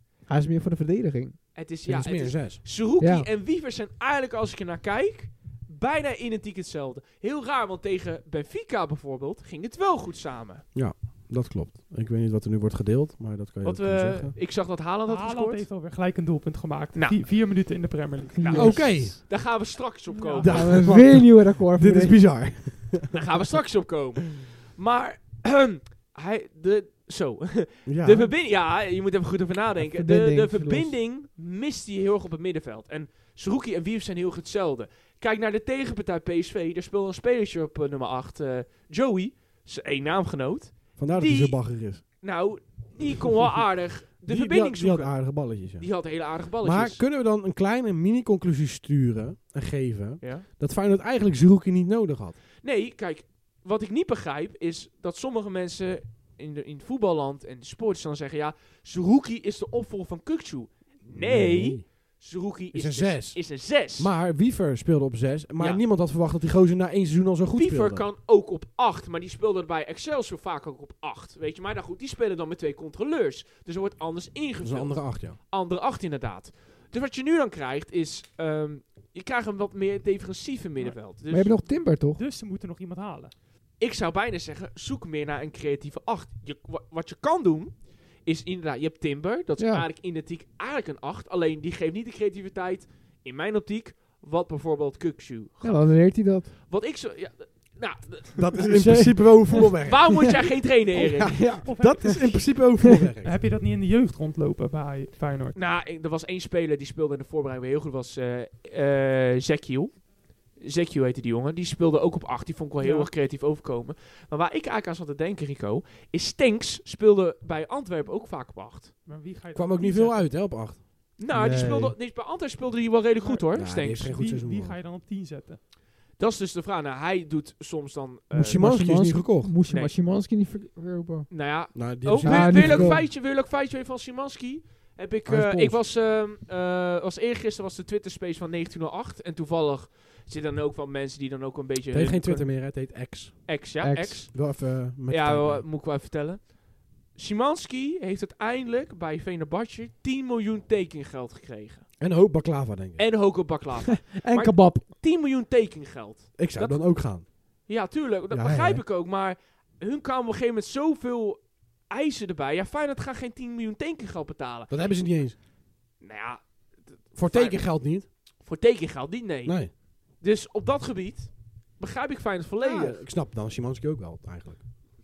Hij is meer voor de verdediging. Het is, Ja, ja, het is het meer is- een zes. Zerouki Ja. en Wiever zijn eigenlijk, als ik er naar kijk, bijna identiek hetzelfde. Heel raar, want tegen Benfica bijvoorbeeld ging het wel goed samen. Dat klopt. Ik weet niet wat er nu wordt gedeeld, maar dat kan je Want ook wel we, zeggen. ik zag dat Haaland had Haaland gescoord. heeft alweer gelijk een doelpunt gemaakt. Nou. Vier, vier minuten in de Premier League. Nou, Yes. oké. Daar gaan we straks op Ja. komen. Da- Gaan we weer een nieuwe record. Dit is bizar. Daar gaan we straks op komen. Maar hij, de, zo, Ja. de verbinding, ja, je moet even goed over nadenken. De, de Verbinding, verbinding mist hij heel erg op het middenveld. En Zerouki en Wiever zijn heel erg hetzelfde. Kijk naar de tegenpartij PSV. Daar speelde een spelertje op eh, nummer 8, eh, Joey, zijn één naamgenoot. Vandaar dat hij die- zo bagger is. Nou, die kon wel aardig de Die- die, verbinding had- die zoeken. had aardige balletjes, ja. die had hele aardige Maar balletjes. kunnen we dan een kleine mini-conclusie sturen en geven ja. dat Feyenoord eigenlijk Zerouki niet nodig had? Nee, kijk, wat ik niet begrijp is dat sommige mensen in, de, in het voetballand en de sport dan zeggen: ja, Zerouki is de opvolger van Kukçu. Nee, Zerouki is, een de- zes. Is een zes. Maar Wiever speelde op 6. Maar Ja. niemand had verwacht dat die gozer na één seizoen al zo goed Wiever speelde. kan ook op 8, maar die speelde er bij Excelsior vaak ook op 8. Weet je, maar dan goed, die spelen dan met twee controleurs. Dus er wordt anders Dat is een ingevuld. andere 8, ja. Andere 8 inderdaad. Dus wat je nu dan krijgt is, ehm, je krijgt een wat meer defensieve middenveld. Dus Maar je hebt nog Timber, toch? Dus ze moeten nog iemand halen. ik zou bijna zeggen, zoek meer naar een creatieve acht. Je, wa- wat je kan doen, is inderdaad, je hebt Timber. Dat is Ja. eigenlijk identiek eigenlijk een acht. Alleen die geeft niet de creativiteit, in mijn optiek, wat bijvoorbeeld Kuksu. Ja, dan leert hij dat. Dus, eh, Wat ik zo... Ja, d- nou, d- Dat is in principe wel hoe voetbal werkt. waarom moet jij geen trainer, Oh, Erik? Of heb, Dat is in principe hoe voetbal werkt. heb je dat niet in de jeugd rondlopen bij Feyenoord? Nou, ik- er was één speler die speelde in de voorbereiding weer heel goed, was eh eh Zekiel. Zekiel heette die jongen. Die speelde ook op 8. Die vond ik wel heel Ja. erg creatief overkomen. Maar waar ik eigenlijk aan zat te denken, Rico, is Stenks speelde bij Antwerpen ook vaak op 8. Maar wie ga je kwam dan ook niet veel inzetten? uit hè, op 8. Nou, die Nee. speelde, nee, bij Antwerp speelde hij wel redelijk goed hoor, Ja, Nou, die Stenks. heeft geen goed Wie, seizoen wie gehad. ga je dan op 10 zetten? Dat is dus de vraag. Nou, hij doet soms dan... eh, Moest Szymanski is niet Szymanski- gekocht. Moest je Nee. maar Szymanski niet ver- verkopen? nou ja, Nou, die oh, hebben Ja, weer, niet weer een leuk verkopen. feitje, weer een leuk feitje van Szymanski. Heb ik, Hij is eh, Pools. ik was, ehm eh was eergisteren was de Twitter space van 1908. En toevallig zitten dan ook wel mensen die dan ook een beetje... ze- het heet hun- geen Twitter meer, hè, het heet X. Ex, ja, ex. Ex. Wel even eh, met Ja, de wel, tijd. moet ik wel even vertellen. Szymanski heeft uiteindelijk bij Venabatje 10 miljoen tekengeld gekregen. En een hoop baklava, denk ik. En Hoko Baklava. En Maar- kebab. 10 miljoen tekengeld. ik zou dat- dan ook gaan. Ja, tuurlijk. Dat Ja, begrijp hè? ik ook. Maar hun kwamen op een gegeven moment zoveel eisen erbij. Ja, Feyenoord gaat geen 10 miljoen tekengeld betalen. Dat hebben ze niet eens. Nou ja, Voor Fijn. tekengeld niet. voor tekengeld niet, nee. Nee. Dus op dat gebied begrijp ik Feyenoord volledig. Ja, ik snap dan Simanski ook wel, eigenlijk.